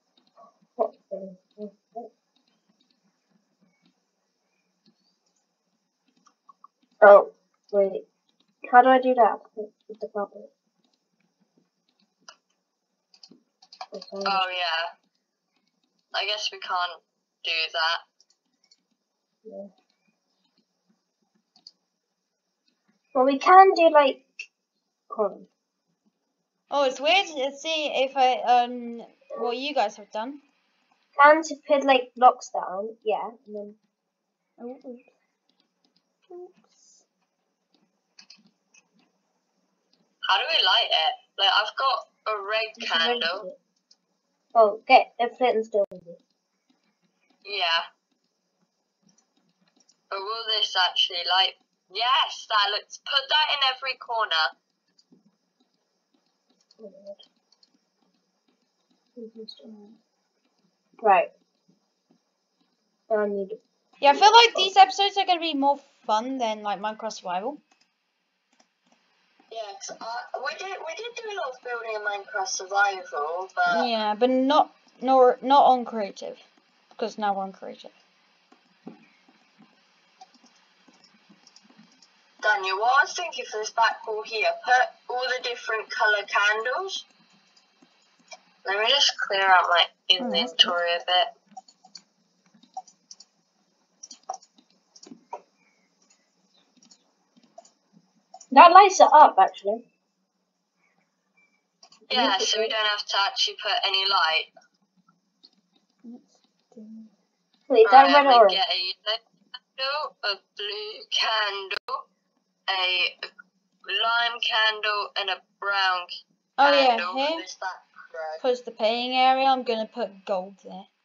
Oh, wait. How do I do that with the? Okay. Oh yeah. I guess we can't do that. Yeah. Well, we can do like. Oh, it's weird to see if I um what you guys have done. Can to put like blocks down, yeah, and then Oh, oops. Oops. How do we light it? Like I've got a red you candle. it. Oh, get a flint and steel. with you. Yeah. But will this actually light? Yes, that looks. Put that in every corner. Oh, Lord. Flint and steel. Right. Now I need. Yeah, I feel like these episodes are gonna be more fun than like Minecraft Survival. Yeah, 'cause I, we did we did do a lot of building in Minecraft Survival, but Yeah, but not nor not on creative, because now we're on creative. Daniel, what I was thinking for this back wall here, put all the different colour candles. Let me just clear out my inventory a bit. That lights it up actually. Yeah, so we don't have to actually put any light. Wait, is Right, red or orange? get a yellow candle, a blue candle, a lime candle, and a brown Oh yeah, candle for here this because the paying area, I'm gonna put gold there.